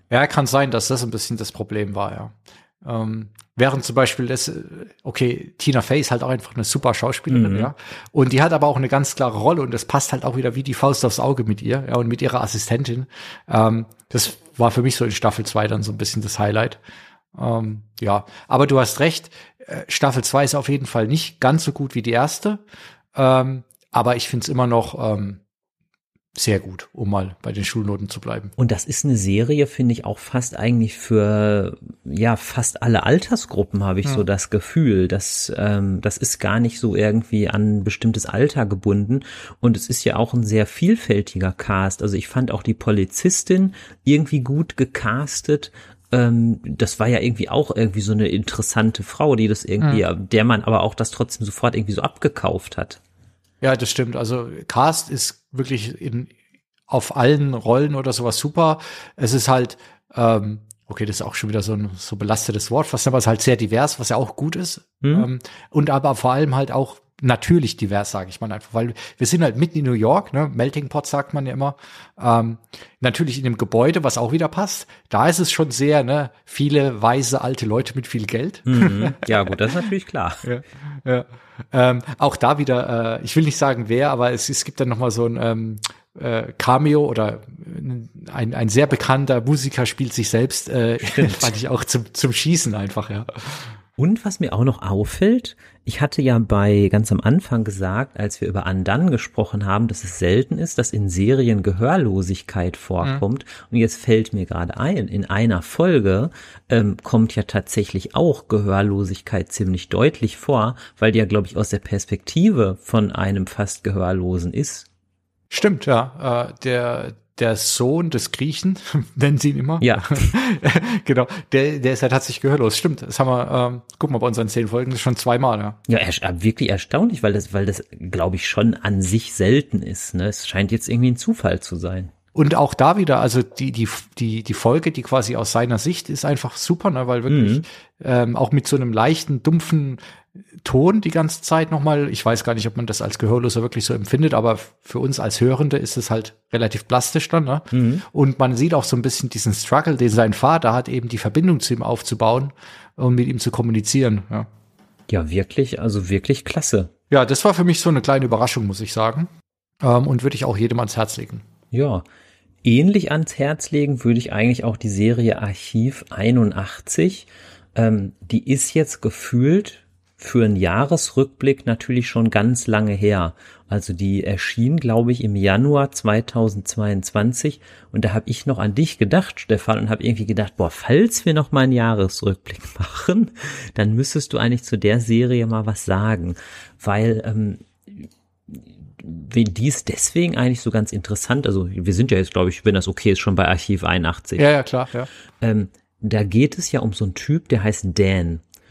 Ja, kann sein, dass das ein bisschen das Problem war, ja. Ähm, während zum Beispiel das, okay, Tina Fey ist halt auch einfach eine super Schauspielerin, mhm. ja. Und die hat aber auch eine ganz klare Rolle und das passt halt auch wieder wie die Faust aufs Auge mit ihr, ja, und mit ihrer Assistentin. Ähm, das war für mich so in Staffel 2 dann so ein bisschen das Highlight. Ähm, ja, aber du hast recht, Staffel 2 ist auf jeden Fall nicht ganz so gut wie die erste. Ähm, aber ich finde es immer noch ähm, sehr gut, um mal bei den Schulnoten zu bleiben. Und das ist eine Serie, finde ich, auch fast eigentlich für ja fast alle Altersgruppen habe ich ja. so das Gefühl, dass ähm, das ist gar nicht so irgendwie an ein bestimmtes Alter gebunden und es ist ja auch ein sehr vielfältiger Cast. Also ich fand auch die Polizistin irgendwie gut gecastet ähm, das war ja irgendwie auch irgendwie so eine interessante Frau, die das irgendwie, ja. der man aber auch das trotzdem sofort irgendwie so abgekauft hat. Ja, das stimmt. Also Cast ist wirklich in, auf allen Rollen oder sowas super. Es ist halt, ähm, okay, das ist auch schon wieder so ein so belastetes Wort, fast aber es ist halt sehr divers, was ja auch gut ist. Mhm. Ähm, und aber vor allem halt auch natürlich divers, sage ich mal einfach, weil wir sind halt mitten in New York, ne? Melting Pot sagt man ja immer. Ähm, natürlich in dem Gebäude, was auch wieder passt. Da ist es schon sehr, ne, viele weise alte Leute mit viel Geld. Mhm. Ja, gut, das ist natürlich klar. ja, ja. Ähm, auch da wieder, äh, ich will nicht sagen wer, aber es, es gibt dann noch mal so ein ähm, äh, Cameo oder ein, ein sehr bekannter Musiker spielt sich selbst, äh, fand ich auch zum, zum Schießen einfach, ja. Und was mir auch noch auffällt, ich hatte ja bei ganz am Anfang gesagt, als wir über Andan gesprochen haben, dass es selten ist, dass in Serien Gehörlosigkeit vorkommt. Mhm. Und jetzt fällt mir gerade ein, in einer Folge ähm, kommt ja tatsächlich auch Gehörlosigkeit ziemlich deutlich vor, weil die ja, glaube ich, aus der Perspektive von einem fast Gehörlosen ist. Stimmt, ja. Äh, der, der Sohn des Griechen, nennen sie ihn immer. Ja. genau. Der, der ist ja tatsächlich gehörlos. Stimmt. Das haben wir, ähm, guck mal, bei unseren zehn Folgen schon zweimal, ja. Ja, er, wirklich erstaunlich, weil das, weil das, glaube ich, schon an sich selten ist. Ne? Es scheint jetzt irgendwie ein Zufall zu sein. Und auch da wieder, also die, die, die, die Folge, die quasi aus seiner Sicht ist einfach super, ne, weil wirklich mhm. ähm, auch mit so einem leichten, dumpfen Ton die ganze Zeit nochmal. Ich weiß gar nicht, ob man das als Gehörloser wirklich so empfindet, aber für uns als Hörende ist es halt relativ plastisch dann. Ne? Mhm. Und man sieht auch so ein bisschen diesen Struggle, den sein Vater hat, eben die Verbindung zu ihm aufzubauen und mit ihm zu kommunizieren. Ja, ja wirklich, also wirklich klasse. Ja, das war für mich so eine kleine Überraschung, muss ich sagen. Ähm, und würde ich auch jedem ans Herz legen. Ja, ähnlich ans Herz legen würde ich eigentlich auch die Serie Archiv 81. Ähm, die ist jetzt gefühlt für einen Jahresrückblick natürlich schon ganz lange her. Also die erschien, glaube ich, im Januar 2022 und da habe ich noch an dich gedacht, Stefan, und habe irgendwie gedacht, boah, falls wir noch mal einen Jahresrückblick machen, dann müsstest du eigentlich zu der Serie mal was sagen, weil ähm, die ist deswegen eigentlich so ganz interessant. Also wir sind ja jetzt, glaube ich, wenn das okay ist, schon bei Archiv 81. Ja, ja, klar. Ja. Ähm, da geht es ja um so einen Typ, der heißt Dan